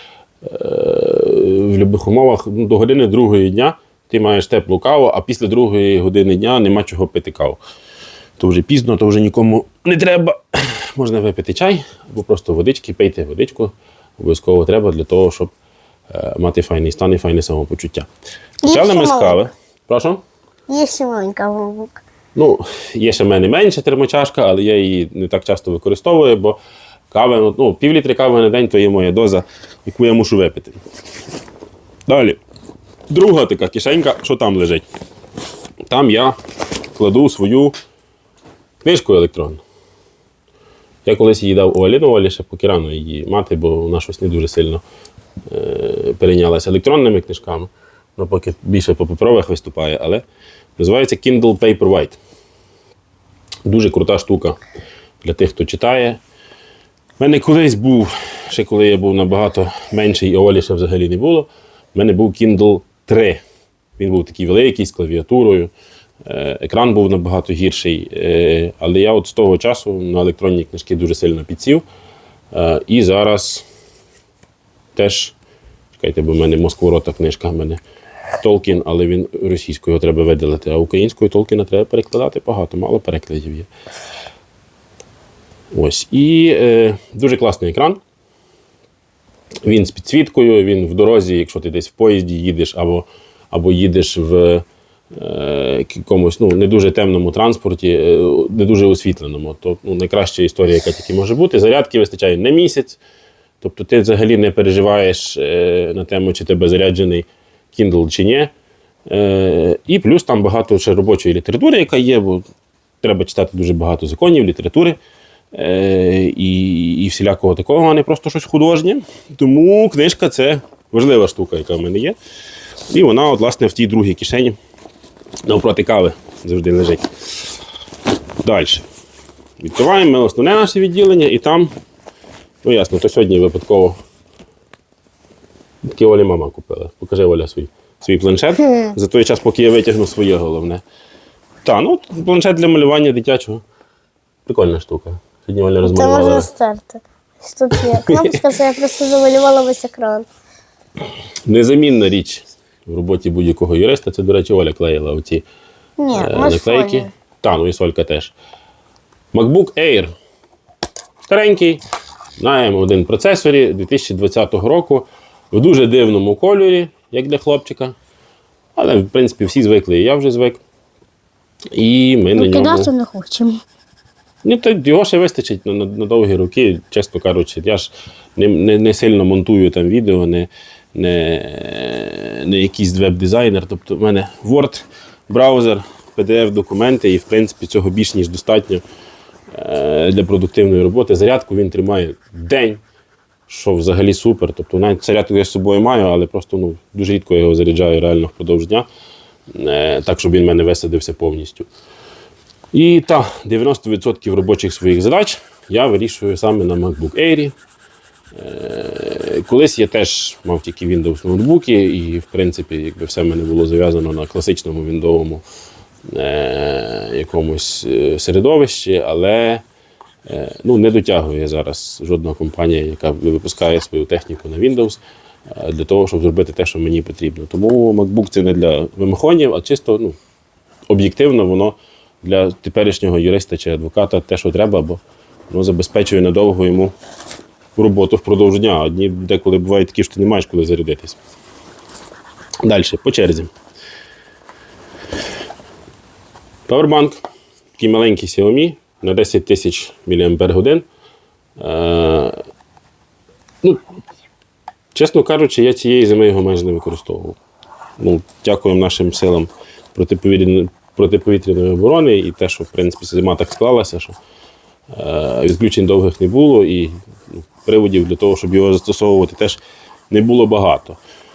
Е, в будь-яких умовах ну, до години другої дня ти маєш теплу каву, а після другої години дня нема чого пити каву. То вже пізно, то вже нікому не треба. Можна випити чай або просто водички, пийте водичку. Обов'язково треба для того, щоб е, мати файний стан і файне самопочуття. Почали ми з кави. Прошу? Є ще маленька камбука. Ну, є ще в мене менша термочашка, але я її не так часто використовую, бо кави, ну пів літри кави на день то є моя доза, яку я мушу випити. Далі. Друга така кишенька, що там лежить? Там я кладу свою книжку електронну. Я колись її дав Олі, ну Олі ще поки рано її мати, бо вона щось не дуже сильно е, перейнялася електронними книжками. Вона поки більше по паперових виступає, але називається Kindle Paperwhite. Дуже крута штука для тих, хто читає. У мене колись був, ще коли я був набагато менший, і Олі ще взагалі не було. У мене був Kindle 3. Він був такий великий з клавіатурою. Е, Екран був набагато гірший. Е, Але я от з того часу на електронні книжки дуже сильно підсів. Е, І зараз теж, чекайте, бо в мене Москворота книжка, в мене Толкін, але він російською треба видалити, а українською Толкіна треба перекладати багато, мало перекладів є. Ось. І е, дуже класний екран. Він з підсвіткою, він в дорозі, якщо ти десь в поїзді їдеш або, або їдеш в е, якомусь ну, не дуже темному транспорті, е, не дуже освітленому, то ну, найкраща історія, яка тільки може бути. Зарядки вистачає на місяць. Тобто ти взагалі не переживаєш е, на тему, чи тебе заряджений Kindle чи ні. Е, і плюс там багато ще робочої літератури, яка є, бо треба читати дуже багато законів, літератури і, і всілякого такого, а не просто щось художнє. Тому книжка це важлива штука, яка в мене є. І вона, от, власне, в тій другій кишені навпроти кави завжди лежить. Далі. Відкриваємо ми основне наше відділення, і там, ну ясно, то сьогодні випадково такі Олі мама купила. Покажи Оля свій свій планшет за той час, поки я витягну своє головне. Та, ну планшет для малювання дитячого. Прикольна штука. Оля Це розмалювала. можна стерти. Ось Тут є кнопочка, це я просто замалювала весь екран. Незамінна річ в роботі будь-якого юриста. Це, до речі, Оля клеїла оці Ні, е, ми ж наклейки. фольгу. Та, ну і Солька теж. MacBook Air. Старенький. На M1 процесорі 2020 року. В дуже дивному кольорі, як для хлопчика. Але, в принципі, всі звикли, і я вже звик. І ми на ньому. Кидати не хочемо. Ну, то його ще вистачить на, на, на довгі роки, чесно кажучи. Я ж не, не, не сильно монтую там відео, не, не, не якийсь веб-дизайнер. Тобто в мене Word, браузер, PDF-документи, і в принципі цього більш ніж достатньо е, для продуктивної роботи. Зарядку він тримає день, що взагалі супер. Тобто навіть зарядку я з собою маю, але просто ну, дуже рідко я його заряджаю реально впродовж дня, е, так, щоб він в мене висадився повністю. І та 90% робочих своїх задач я вирішую саме на MacBook Air. Е, Колись я теж мав тільки Windows ноутбуки, і в принципі, якби все в мене було зав'язано на класичному віндовому е, якомусь е, середовищі, але ну, не дотягує зараз жодна компанія, яка випускає свою техніку на Windows для того, щоб зробити те, що мені потрібно. Тому MacBook це не для вимахонів, а чисто ну, об'єктивно воно для теперішнього юриста чи адвоката те, що треба, бо воно забезпечує надовго йому роботу впродовж дня. А дні деколи бувають такі, що ти не маєш коли зарядитись. Далі, по черзі. Powerbank. Такий маленький Xiaomi на 10 тисяч мАч. Е, ну, чесно кажучи, я цієї зими його майже не використовував. Ну, дякуємо нашим силам протиповітряної, оборони і те, що в принципі зима так склалася, що е, відключень довгих не було, і ну, приводів для того, щоб його застосовувати, теж не було багато.